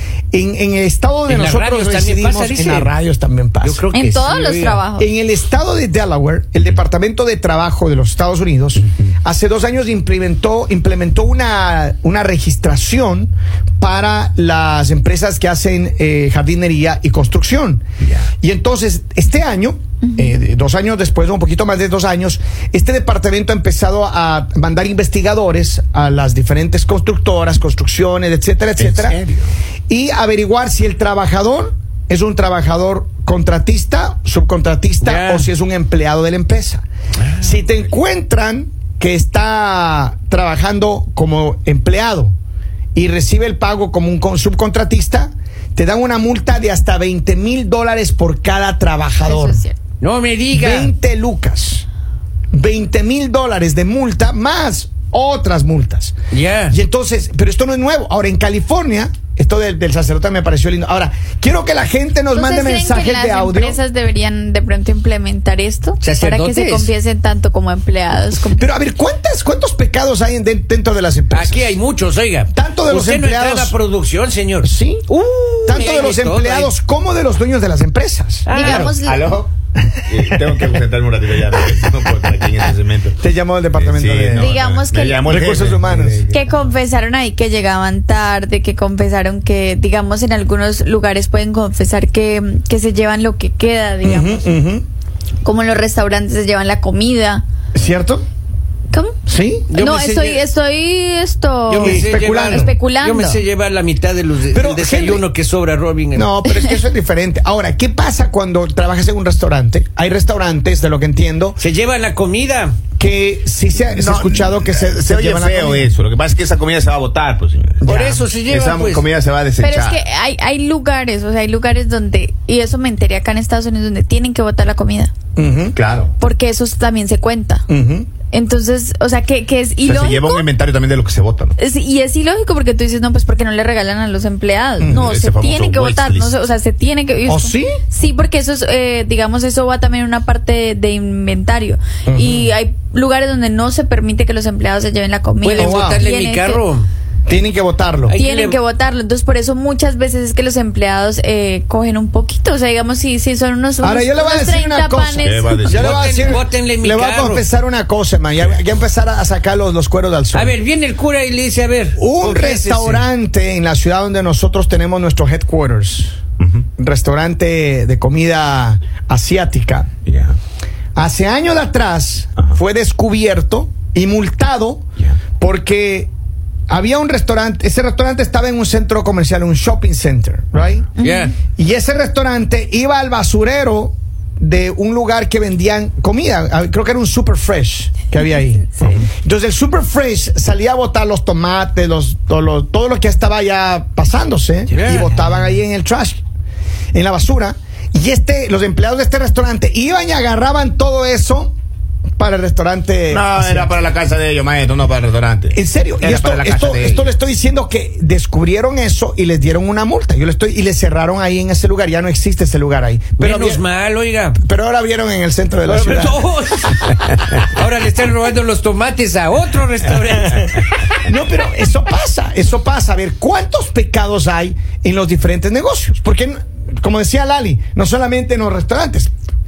en, en el estado de En las nosotros radios también residimos, pasa, dice. en las radios también pasa. Yo creo que En todos sí, los oiga. trabajos. En el estado de Delaware, el Departamento de Trabajo de los Estados Unidos hace dos años implementó, implementó una, una registración para las empresas que hacen eh, jardinería y construcción. Ya. Y entonces, este año, eh, de- dos años después, un poquito más de dos años, este departamento ha empezado a mandar investigadores a las diferentes constructoras, construcciones, etcétera, etcétera serio? y averiguar si el trabajador es un trabajador contratista, subcontratista Ya. o si es un empleado de la empresa. si te encuentran que está trabajando como empleado y recibe el pago como un con- subcontratista, te dan una multa de hasta 20 mil dólares por cada Eso trabajador. es cierto. No me diga. 20 lucas. 20 mil dólares de multa más otras multas. Ya. Y entonces, pero esto no es nuevo. Ahora, en California, Esto del, del sacerdote me pareció lindo. Ahora, quiero que la gente nos mande ¿Ustedes creen que mensajes las de audio. empresas deberían de pronto implementar esto para que se ¿Sacerdotes? confiesen tanto como empleados. como- Pero a ver, ¿cuántas, ¿cuántos pecados hay en- de- dentro de las empresas? Aquí hay muchos, oiga. Tanto de los Usted no entra empleados- a la producción, señor. Sí. Uh, Tanto hay de los todo, empleados hay- como de los dueños de las empresas. Ah, Digamos, ¿Aló? Eh, tengo que sentarme un ratito ya. No puedo estar aquí en este segmento. Te llamó el departamento Sí, de no, Digamos me que- llamó el Recursos jefe. Humanos. Eh, que confesaron ahí que llegaban tarde, que confesaron que, digamos, en algunos lugares pueden confesar que, que se llevan lo que queda, digamos. Ujú, ujú. Como en los restaurantes se llevan la comida. ¿Cierto? ¿Cómo? Sí. Yo no, me sé estoy, lle- estoy, esto. Yo me sé especulando. llevar- Especulando. Yo me sé llevar la mitad de los de- Pero, del desayuno Henry- que sobra, Robin. No, pero es que eso es diferente. Ahora, ¿qué pasa cuando trabajas en un restaurante? Hay restaurantes, de lo que entiendo, Se llevan la comida. que sí se ha se ha no, escuchado que se, se oye llevan la feo comida. eso. Lo que pasa es que esa comida se va a botar, pues, señor. Por Ya. eso se llevan. Esa pues. comida se va a desechar. Pero es que hay, hay lugares, o sea, hay lugares donde, y eso me enteré acá en Estados Unidos, donde tienen que botar la comida, Ujú, Claro. porque eso también se cuenta. ujú. Entonces, o sea, que, que es O sea, ilógico. se lleva un inventario también de lo que se vota, ¿no? es- y es ilógico porque tú dices, no, pues porque no le regalan a los empleados. Mm, no, ese se famoso tiene que wait votar. No, list. se- o sea, se tiene que. ¿Oh, sí? Sí, porque eso es, eh, digamos, eso va también en una parte de, de inventario. Y hay lugares donde no se permite que los empleados se lleven la comida. Pueden Oh, wow. botarle mi Tienen que- carro. este. Tienen que votarlo. Ay, Hay que tienen le- que votarlo. Entonces, por eso muchas veces es que los empleados eh, cogen un poquito. O sea, digamos, si, si son unos, unos, Ahora, yo le voy a unos decir una cosa. panes. ¿Qué va a decir? Yo le voy a Voten- decir, votenle mi le voy a carro. confesar una cosa, man. Ya, ya empezar a sacar los, los cueros al sol. A ver, viene el cura y le dice, a ver. Un confiésese. restaurante en la ciudad donde nosotros tenemos nuestro headquarters, Ujú. restaurante de comida asiática. Ya. Hace años atrás Ajá. fue descubierto y multado Ya. porque había un restaurante, ese restaurante estaba en un centro comercial, un shopping center, right? Ya. Y ese restaurante iba al basurero de un lugar que vendían comida. Ah, Creo que era un super fresh que había ahí. Entonces el super fresh salía a botar los tomates, los, todo, lo, todo lo que estaba ya pasándose Yeah. y botaban ahí en el trash, en la basura. Y este, los empleados de este restaurante iban y agarraban todo eso para el restaurante. No, asiático. era para la casa de ellos, maestro, no para el restaurante. En serio, y Era esto, para la casa esto, de esto le ellos. estoy diciendo que descubrieron eso y les dieron una multa. Yo le estoy y le cerraron ahí en ese lugar. Ya no existe ese lugar ahí. Pero, Menos había- mal, oiga. pero ahora vieron en el centro de la ciudad. Ahora le están robando los tomates a otro restaurante. No, pero eso pasa, eso pasa. A ver, ¿cuántos pecados hay en los diferentes negocios? Porque, como decía Lali, no solamente en los restaurantes.